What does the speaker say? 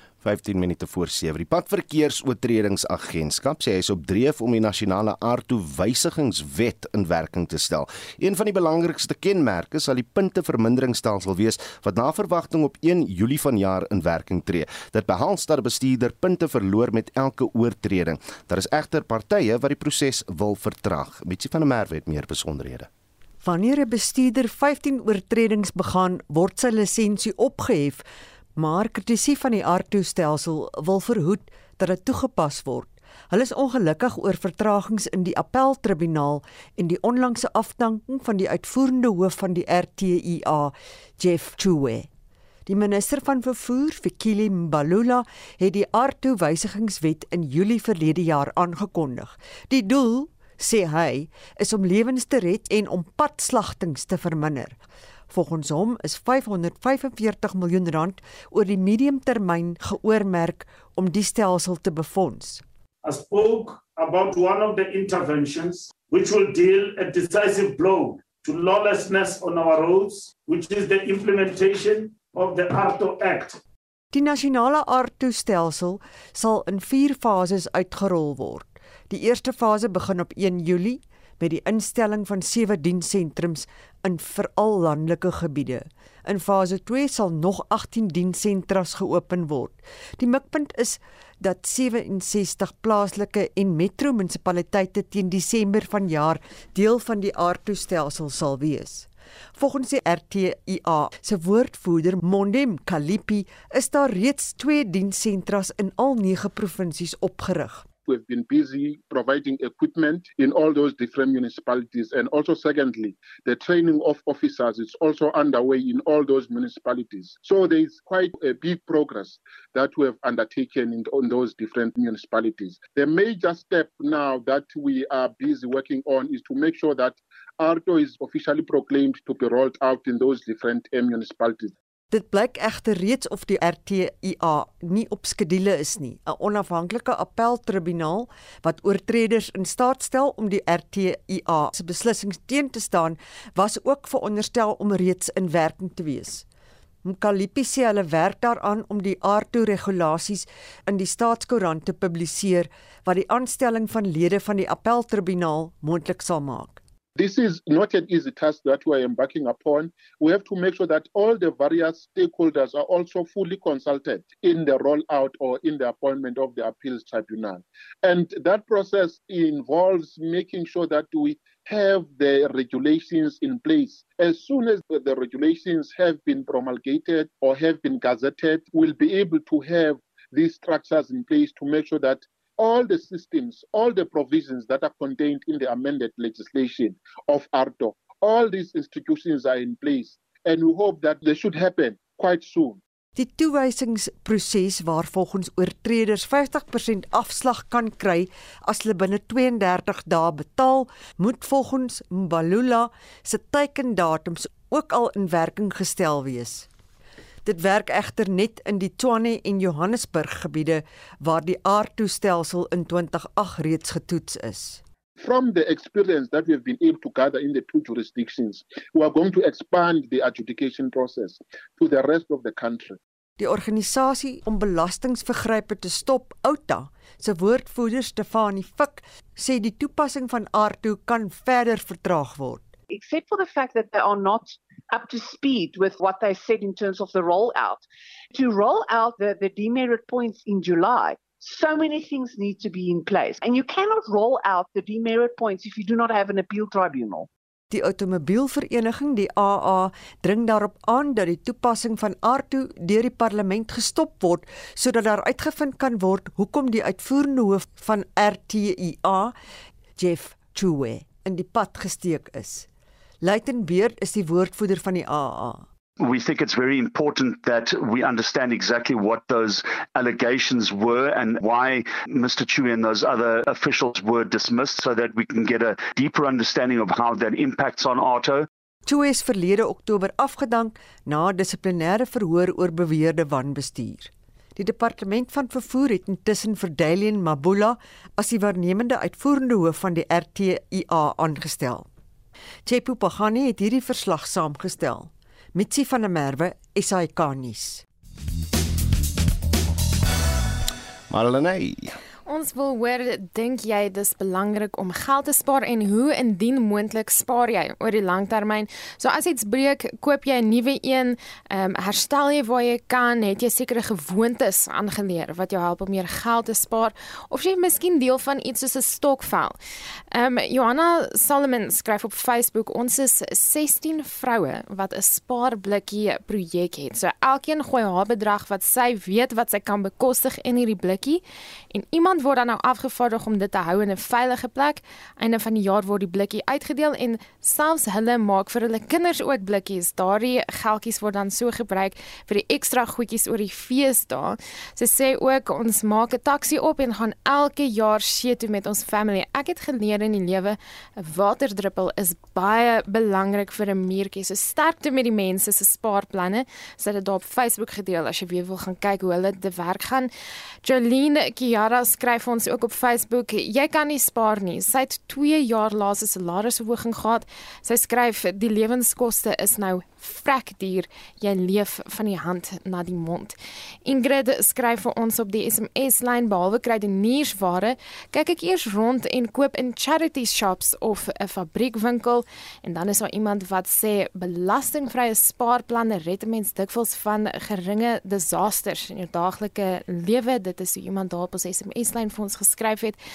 15 minute voor 7. Die padverkeersoortredingsagentskap sê hy is op dreef om die nasionale aardtoewysigingswet in werking te stel. Een van die belangrikste kenmerke sal die punteverminderingsstelsel wees wat na verwagting op 1 Julie vanjaar in werking tree. Dit behels dat 'n bestuurder punte verloor met elke oortreding. Daar is egter partye wat die proses wil vertraag. Mitsie van der Merwe het meer besonderhede. Wanneer 'n bestuurder 15 oortredings begaan, word sy lisensie opgehef maar kritisie van die aardtoestelsel wil verhoed dat dit toegepas word. Hulle is ongelukkig oor vertragings in die appeltribunaal en die onlangse afdanking van die uitvoerende hoof van die RTIA, Jeff Chue. Die minister van vervoer, Fikile Mbalula, het die aardtoewysigingswet in Julie verlede jaar aangekondig. Die doel, sê hy, is om lewens te red en om padslagtings te verminder. Volgens hom is 545 miljoen rand oor die mediumtermyn geoormerk om die stelsel te befonds. I spoke about one of the interventions which will deal a decisive blow to lawlessness on our roads, which is the implementation of the ARTO Act. Die nasionale ARTO-stelsel sal in 4 fases uitgerol word. Die eerste fase begin op 1 Julie met die instelling van sewe dienssentrums in veral landelike gebiede. In fase 2 sal nog 18 dienssentrums geopen word. Die mikpunt is dat 67 plaaslike en metro munisipaliteite teen Desember vanjaar deel van die aardtoestelsel sal wees. Volgens die RTIA se woordvoerder Mondem Kalipi is daar reeds 2 dienssentrums in al 9 provinsies opgerig. We've been busy providing equipment in all those different municipalities. And also, secondly, the training of officers is also underway in all those municipalities. So there is quite a big progress that we have undertaken in, in those different municipalities. The major step now that we are busy working on is to make sure that ARTO is officially proclaimed to be rolled out in those different uh, municipalities. Dit blyk egter reeds of die RTIA nie op skedule is nie. 'n Onafhanklike appeltribunaal wat oortreders in staat stel om die RTIA se beslissings teen te staan, was ook veronderstel om reeds in werking te wees. Mkalipi sê hulle werk daaraan om die aardtoe regulasies in die staatskoerant te publiseer wat die aanstelling van lede van die appeltribunaal moontlik sal maak. This is not an easy task that we are embarking upon. We have to make sure that all the various stakeholders are also fully consulted in the rollout or in the appointment of the appeals tribunal. And that process involves making sure that we have the regulations in place. As soon as the regulations have been promulgated or have been gazetted, we'll be able to have these structures in place to make sure that all the systems, all the provisions that are contained in the amended legislation of ARTO, all these institutions are in place and we hope that they should happen quite soon. Die toewysingsproses waar volgens oortreders 50% afslag kan kry as hulle binne 32 dae betaal, moet volgens Mbalula se teikendatums ook al in werking gestel wees. Dit werk egter net in die Tshwane en Johannesburg gebiede waar die aardtoestelsel in 2008 reeds getoets is. From the experience that we have been able to gather in the two jurisdictions, we are going to expand the adjudication process to the rest of the country. Die organisasie om belastingvergrype te stop, OUTA, se woordvoerder Stefanie Fik, sê die toepassing van ARTO kan verder vertraag word. Except for the fact that they are not up to speed with what they said in terms of the rollout. To roll out the, the demerit points in July, so many things need to be in place. And you cannot roll out the demerit points if you do not have an appeal tribunal. Die outomobielvereniging, die AA, dring daarop aan dat die toepassing van ARTO deur die parlement gestop word sodat daar uitgevind kan word hoekom die uitvoerende hoof van RTIA, Jeff Chue, in die pad gesteek is. Luiten Beerd is die woordvoerder van die AA. We think it's very important that we understand exactly what those allegations were and why Mr. Chewy and those other officials were dismissed so that we can get a deeper understanding of how that impacts on Arto. Chewy is verlede Oktober afgedank na dissiplinêre verhoor oor beweerde wanbestuur. Die departement van vervoer het intussen vir Dalian Mabula as die waarnemende uitvoerende hoof van die RTIA aangestel. Chepu Pagani het hierdie verslag saamgestel. Mitsi van der Merwe, SAK nuus. Marlene. Ons wil hoor, dink jy dis belangrik om geld te spaar en hoe indien moontlik spaar jy oor die langtermyn? So as iets breek, koop jy 'n nuwe een, ehm um, herstel jy waar jy kan, het jy sekere gewoontes aangeleer wat jou help om meer geld te spaar of jy miskien deel van iets soos 'n stokvel. Ehm um, Johanna Solomon skryf op Facebook, ons is 16 vroue wat 'n spaarblikkie projek het. So elkeen gooi haar bedrag wat sy weet wat sy kan bekostig in hierdie blikkie en iemand word dan nou afgevaardig om dit te hou in 'n veilige plek. Einde van die jaar word die blikkie uitgedeel en selfs hulle maak vir hulle kinders ook blikkies. Daardie geldjies word dan so gebruik vir die ekstra goedjies oor die feesdae. Sy sê ook ons maak 'n taxi op en gaan elke jaar see toe met ons family. Ek het geleer in die lewe 'n waterdruppel is baie belangrik vir 'n muurtjie. So sterkte met die mense se spaarplanne. Sy het dit daar op Facebook gedeel as jy weer wil gaan kyk hoe hulle te werk gaan. Jolene Kiara skryf skryf ons ook op Facebook, jy kan nie spaar nie. Sy het 2 jaar laas 'n salarisverhoging gehad. Sy skryf die lewenskoste is nou vrek duur. Jy leef van die hand na die mond. Ingrid skryf vir ons op die SMS lyn behalwe kry die nuusware, kyk ek eers rond en koop in charity shops of 'n fabriekwinkel en dan is daar iemand wat sê belastingvrye spaarplanne red mens dikwels van geringe disasters in jou daaglikse lewe. Dit is iemand daar op ons SMS lyn vir ons geskryf het.